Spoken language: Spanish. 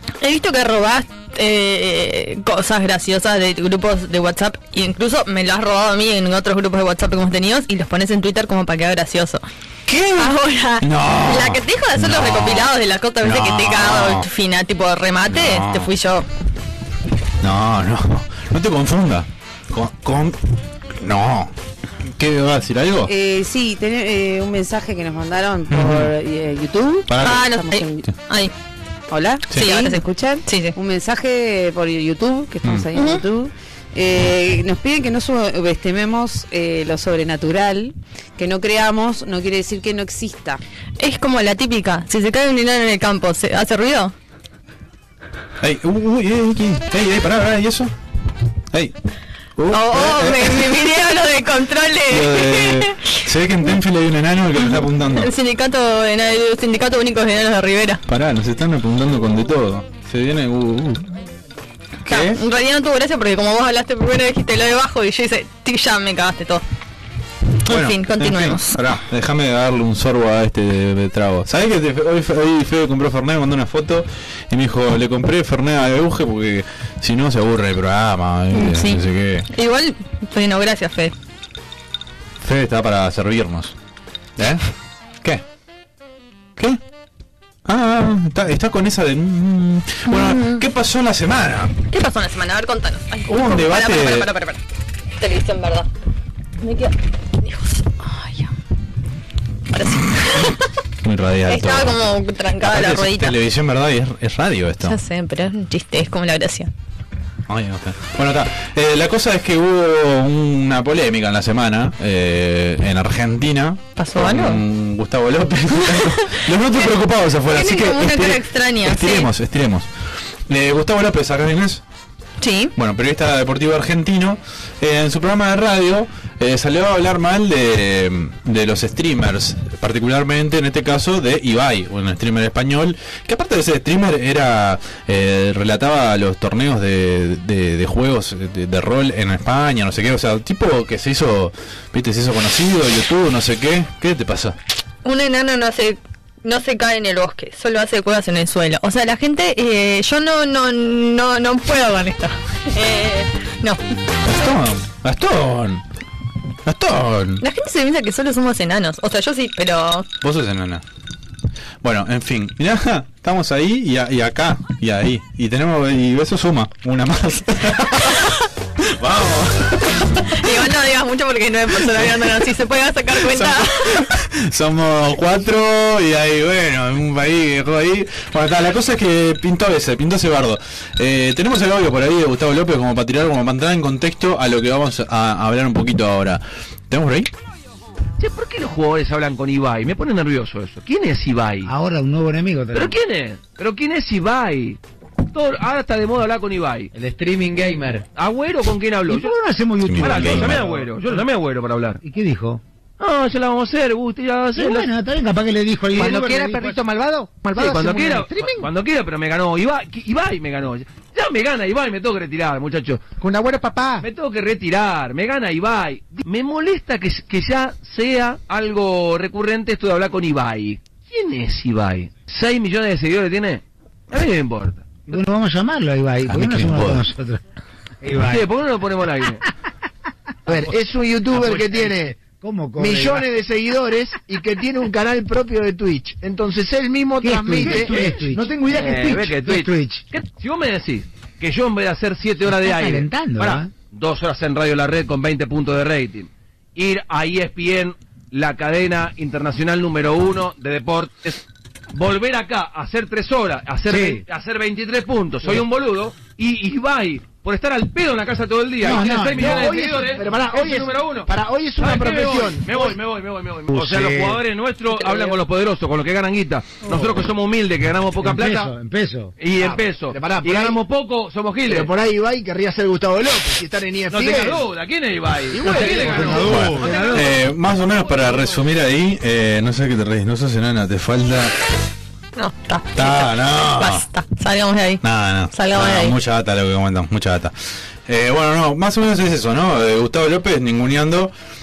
he visto que robás eh, eh, cosas graciosas de grupos de WhatsApp. E incluso me lo has robado a mí en otros grupos de WhatsApp que hemos tenido y los pones en Twitter como para quedar gracioso. ¿Qué? Ahora, No. la que te dijo de hacer los No. recopilados de las cosas veces que te he No. cagado final, tipo de remate, No. te fui yo. No, no. No te confunda. Con. con... No. ¿Qué vas a decir algo? Eh, sí, tenés eh, un mensaje que nos mandaron por Ujú. eh, YouTube. Pará. Ah, no, Estamos ahí, en- ahí. Hola, Sí, ahora se escucha. Sí, sí. Un mensaje por YouTube, que estamos Mm. ahí en Ujú. YouTube. Eh, nos piden que no subestimemos eh, lo sobrenatural, que no creamos, no quiere decir que no exista. Es como la típica, si se cae un dinero en el campo, ¿se hace ruido? Ey, uy, ey, ey, ey, ey, pará, pará, ¿y eso? Ey. Oh, Uh, oh, eh, eh. me, me miré a lo de control Lo de- de- Se ve que en Tenfield hay un enano que nos está apuntando. El sindicato, de na- el sindicato único de enanos de Rivera. Pará, nos están apuntando con de todo. Se viene. Uh, uh. Ta, ¿Qué? en realidad no tuvo gracia porque como vos hablaste primero dijiste lo de abajo y yo hice, "Ti, ya me cagaste todo. Bueno, en fin, continuemos. fin, pará, déjame darle un sorbo a este de, de trago. ¿Sabés que te- hoy, Fe- hoy Fede compró Fernet, me mandó una foto y me dijo, le compré Fernet a Euge porque si no se aburre el programa, eh, Mm, sí. no sé qué. Igual, bueno, gracias, Fe. Fede está para servirnos. ¿Eh? ¿Qué? ¿Qué? Ah, está, está con esa de... mm. Bueno, ¿qué pasó en la semana? ¿Qué pasó en la semana? A ver, contanos. Ay, Hubo un pará, debate- Pará, pará, pará, pará, pará. Televisión, verdad. Me quedo. Dios. Ay, ya. Ahora sí. Muy radial. Estaba todo. como trancada Aparte la es ruedita. televisión, ¿verdad? Y es, es radio esto. Ya sé, pero es un chiste, es como la gracia. Ay, ok. Bueno, está. Eh, la cosa es que hubo una polémica en la semana eh, en Argentina. ¿Pasó con algo? Gustavo López. Los noto preocupados afuera, así que. Tienen como una cara extraña, sí. Estiremos, estiremos. Eh, Gustavo López, acá en Inés. Sí. Bueno, periodista deportivo argentino, eh, en su programa de radio eh, salió a hablar mal de, de los streamers, particularmente en este caso de Ibai, un streamer español, que aparte de ser streamer era eh, relataba los torneos de, de- de juegos de, de rol en España, no sé qué, o sea, tipo que se hizo, viste, se hizo conocido, YouTube, no sé qué, ¿qué te pasa? un enano no se no se cae en el bosque, solo hace cuevas en el suelo. O sea, la gente, eh, yo no no no no puedo con esto. Eh, no, Gastón, Gastón, Gastón. la gente se piensa que solo somos enanos. O sea, yo sí, pero Vos sos enana. Bueno, en fin. Mirá, estamos ahí y, a- y acá y ahí. Y tenemos, y eso suma, una más. Vamos. igual no digas mucho porque no personas viéndonos. Si se puede sacar cuenta. Somos cuatro y ahí, bueno, en un país que dejó ahí. Bueno, está, la cosa es que pintó ese, pintó ese bardo. Eh, tenemos el audio por ahí de Gustavo López como para tirar, como para entrar en contexto a lo que vamos a hablar un poquito ahora. ¿Tenemos por ahí? Che, ¿por qué los jugadores hablan con Ibai? Me pone nervioso eso. ¿Quién es Ibai? Ahora un nuevo enemigo ¿Pero tenemos. quién es? ¿Pero quién es Ibai? Todo- ahora está de moda hablar con Ibai. El streaming gamer. ¿Agüero con quién habló? ¿Y por qué no hacemos YouTube? Pará, lo Gamer. llamé a Agüero. Yo lo llamé a Agüero para hablar. ¿Y qué dijo? No, ya la vamos a hacer, Gusti, ya la vamos a Y hacer. bueno, también capaz que le dijo alguien. Cuando "Uber, quiera, le dijo- perrito malvado. Sí, cuando hacemos quiera, un streaming. cuando quiera, pero me ganó. Ibai, que- Ibai me ganó. Ya me gana Ibai, me tengo que retirar, muchachos. Con Agüero papá. Me tengo que retirar, me gana Ibai. Me molesta que, que ya sea algo recurrente esto de hablar con Ibai. ¿Quién es Ibai? ¿6 millones de seguidores tiene? A mí no me importa. Bueno, vamos a llamarlo a Ibai. A ¿Por mí qué no que hacemos me algo con joda. nosotros? Sí, ¿Por qué no lo ponemos al aire? A ver, es un youtuber que tiene ¿Cómo corre, millones Ibai? de seguidores y que tiene un canal propio de Twitch. Entonces él mismo ¿Qué es transmite. Twitch? ¿Qué es Twitch? No tengo idea Eh, que es ve Twitch. que ¿Qué es Twitch? ¿Qué- Si vos me decís que yo en vez de hacer 7 horas Se de está aire, calentando, pará, ¿eh? dos horas en Radio La Red con 20 puntos de rating, ir a E ESPN, la cadena internacional número uno de deportes, volver acá, hacer 3 horas, hacer, Sí. ve- hacer 23 puntos, soy un boludo, y Ibai, por estar al pedo en la casa todo el día, No, y tiene no, 6 millones no, hoy de es- seguidores, pero pará, hoy el es- ¿eh? número uno. pará, hoy es una ¿Sabés qué? Me voy, profesión. Me voy, me voy, me voy, me voy. O sea, eh, Oh. Sí. los jugadores nuestros hablan con los poderosos, con los que ganan guita. Nosotros que somos humildes, que ganamos poca en plata, peso, en peso. y en Ah, peso. pero pará, y por ahí- ganamos poco, somos giles. Pero por ahí Ibai querría ser Gustavo López y estar en E ESPN. no tengas duda, ¿quién es Ibai? Y bueno, ¿A quién le tengo ganó? duda. No tengas duda. Eh, más o menos para resumir ahí, eh, no sé qué te reís, no sos enana, te falta. No, está. Está, no. Basta. Salgamos de ahí. Nada, no. Salgamos No, de ahí. Mucha data lo que comentan, mucha data. Eh, bueno, no, más o menos es eso, ¿no? Eh, Gustavo López ninguneando